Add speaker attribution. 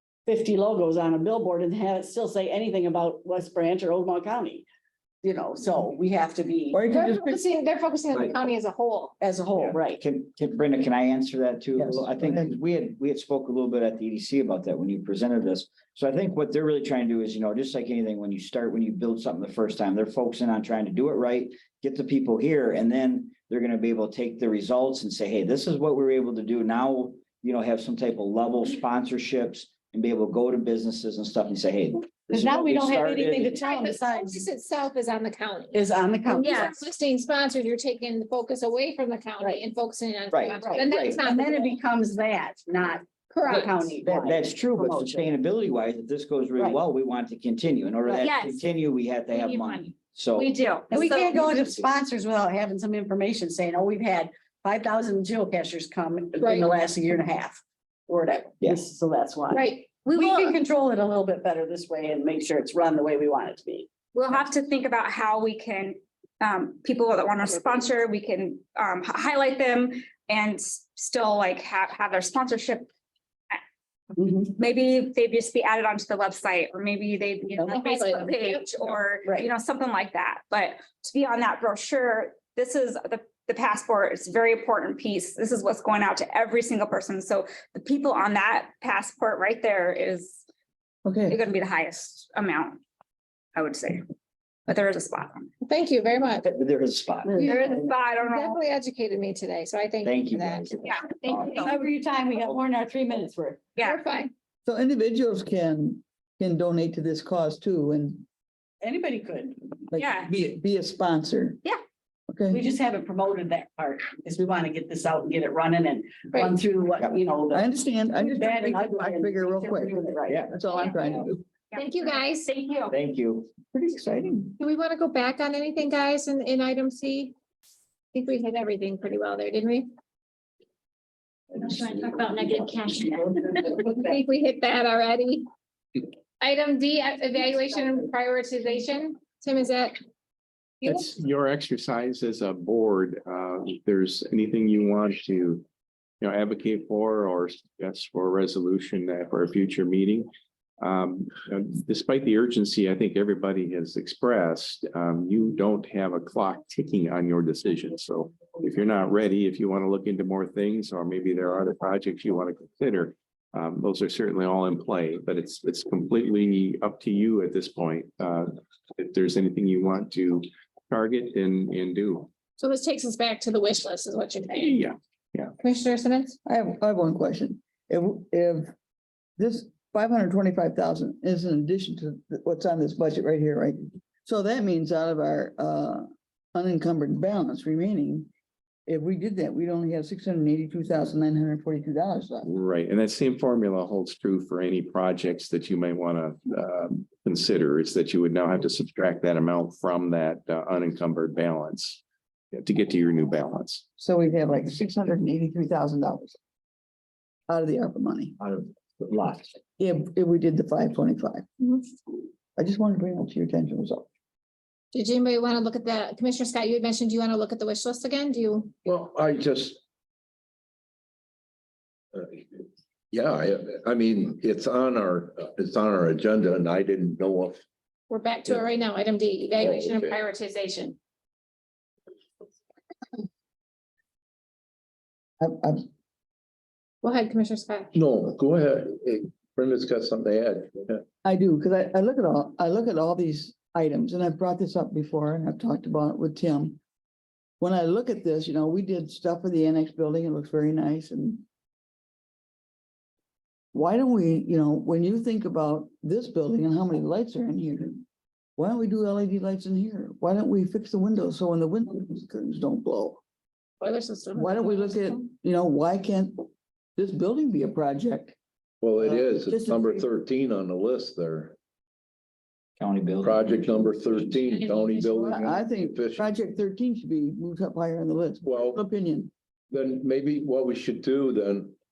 Speaker 1: fifty logos on a billboard and have it still say anything about West Branch or Old Oldham County. You know, so we have to be
Speaker 2: Or you
Speaker 3: They're
Speaker 2: could just,
Speaker 3: focusing, they're focusing on the
Speaker 4: Right.
Speaker 3: county as a whole.
Speaker 1: as a whole, right?
Speaker 2: can, can, Brenda, can I answer that too?
Speaker 1: Yes.
Speaker 2: I think we had, we had spoke a little bit at the EDC about that when you presented this. So I think what they're really trying to do is, you know, just like anything, when you start, when you build something the first time, they're focusing on trying to do it right. Get the people here and then they're gonna be able to take the results and say, hey, this is what we were able to do now. You know, have some type of level sponsorships and be able to go to businesses and stuff and say, hey. this
Speaker 1: Because
Speaker 2: is
Speaker 1: now
Speaker 2: what
Speaker 1: we don't have
Speaker 2: started.
Speaker 1: anything to tell
Speaker 3: Right,
Speaker 1: them
Speaker 3: but the
Speaker 1: besides
Speaker 3: focus itself is on the county.
Speaker 1: is on the county.
Speaker 5: Yeah. Yes.
Speaker 3: Listing sponsors, you're taking the focus away from the
Speaker 1: Right.
Speaker 3: county and focusing on.
Speaker 2: Right,
Speaker 3: sponsors,
Speaker 1: right,
Speaker 3: And
Speaker 2: right.
Speaker 3: that's not.
Speaker 1: And then it becomes that, not
Speaker 3: Correct.
Speaker 1: county.
Speaker 2: That, that's true, but
Speaker 1: Promotion.
Speaker 2: sustainability wise, if this goes really
Speaker 1: Right.
Speaker 2: well, we want to continue. In order
Speaker 1: Right.
Speaker 2: that
Speaker 5: Yes.
Speaker 2: to continue, we have to
Speaker 5: We
Speaker 2: have
Speaker 5: need
Speaker 2: money.
Speaker 5: money.
Speaker 2: So,
Speaker 5: We do.
Speaker 1: And we
Speaker 5: So-
Speaker 1: can't go into sponsors without having some information saying, oh, we've had five thousand geocachers come in
Speaker 3: Right.
Speaker 1: the last year and a half. Or whatever.
Speaker 2: Yes.
Speaker 1: So that's why.
Speaker 3: Right,
Speaker 5: We
Speaker 1: We can
Speaker 5: will,
Speaker 1: control it a little bit better this way and make sure it's run the way we want it to be.
Speaker 5: we'll have to think about how we can, um, people that want to sponsor, we can, um, h- highlight them and s- still like have, have their sponsorship. Mm-hmm. Maybe they just be added onto the website or maybe they be on the
Speaker 3: Okay.
Speaker 5: Facebook page or,
Speaker 1: Right.
Speaker 5: you know, something like that. But to be on that brochure, this is the, the passport is a very important piece. This is what's going out to every single person. So the people on that passport right there is
Speaker 2: okay.
Speaker 5: You're gonna be the highest amount, I would say. But there is a spot. on
Speaker 3: thank you very much.
Speaker 2: There is a spot.
Speaker 5: it. There is a spot, I
Speaker 3: You
Speaker 5: don't know.
Speaker 3: Definitely educated me today, so I thank.
Speaker 2: Thank you.
Speaker 3: for that.
Speaker 2: guys.
Speaker 5: Yeah, thank you.
Speaker 1: Every time we got more than our three minutes worth.
Speaker 5: Yeah,
Speaker 3: You're fine.
Speaker 2: So individuals can, can donate to this cause too and
Speaker 1: Anybody could.
Speaker 5: like, Yeah.
Speaker 2: be, be a sponsor.
Speaker 5: Yeah.
Speaker 1: We
Speaker 2: Okay.
Speaker 1: just haven't promoted that part because we want to get this out and get it running and run through what, you know. the-
Speaker 2: understand.
Speaker 1: Bad and ugly and get rid of it, right.
Speaker 2: Yeah, that's all I'm trying to do.
Speaker 3: Thank you, guys.
Speaker 5: thank you.
Speaker 2: Thank you. Pretty exciting.
Speaker 3: Do we want to go back on anything, guys, in, in item C? I think we hit everything pretty well there, didn't we? I think we hit that already. Item D, uh, evaluation and prioritization. Tim, is that? you?
Speaker 6: It's your exercise as a board. Uh, if there's anything you want to, you know, advocate for or suggest for a resolution that- for a future meeting. Um, despite the urgency I think everybody has expressed, um, you don't have a clock ticking on your decision. So if you're not ready, if you want to look into more things, or maybe there are other projects you want to consider, um, those are certainly all in play, but it's, it's completely up to you at this point. Uh, if there's anything you want to target and, and do.
Speaker 3: So this takes us back to the wish list is what you're saying.
Speaker 6: Yeah,
Speaker 3: Commissioner Simmons?
Speaker 7: I have, I have one question. If, if this five hundred twenty-five thousand is in addition to th- what's on this budget right here, right? So that means out of our, uh, unencumbered balance remaining, if we did that, we'd only have six hundred eighty-two thousand nine hundred forty-two dollars left.
Speaker 6: right. And that same formula holds true for any projects that you may want to consider is that you would now have to subtract that amount from that uh, unencumbered balance yeah, to get to your new balance.
Speaker 7: So we'd have like six hundred and eighty-three thousand dollars out of the ARPA money,
Speaker 2: Out of lots.
Speaker 7: if, if we did the five twenty-five.
Speaker 3: Mhm.
Speaker 7: I just wanted to bring it to your attention, was all.
Speaker 3: Did anybody want to look at that? Commissioner Scott, you had mentioned, do you want to look at the wish list again? Do you?
Speaker 8: Well, I just. uh, Yeah, I, I mean, it's on our, it's on our agenda and I didn't know if,
Speaker 3: We're back to it right now. Item D, evaluation and
Speaker 8: okay.
Speaker 3: prioritization.
Speaker 7: I, I,
Speaker 3: Go ahead, Commissioner Scott.
Speaker 8: no, go ahead. Eh, Brenda's got something to add. Yeah.
Speaker 7: I do, because I, I look at all, I look at all these items, and I've brought this up before, and I've talked about it with Tim. When I look at this, you know, we did stuff for the annex building, it looks very nice, and why don't we, you know, when you think about this building and how many lights are in here, why don't we do LED lights in here? Why don't we fix the windows so when the windows curtains don't blow?
Speaker 3: Boiler system.
Speaker 7: Why don't we look at, you know, why can't this building be a project?
Speaker 8: Well, it
Speaker 7: Uh,
Speaker 8: is. It's
Speaker 7: just a
Speaker 8: number
Speaker 7: brief-
Speaker 8: thirteen on the list there.
Speaker 2: County building.
Speaker 8: Project number thirteen, county building.
Speaker 7: I I think
Speaker 8: efficiency.
Speaker 7: project thirteen should be moved up higher on the list.
Speaker 8: Well,
Speaker 7: opinion.
Speaker 8: then maybe what we should do then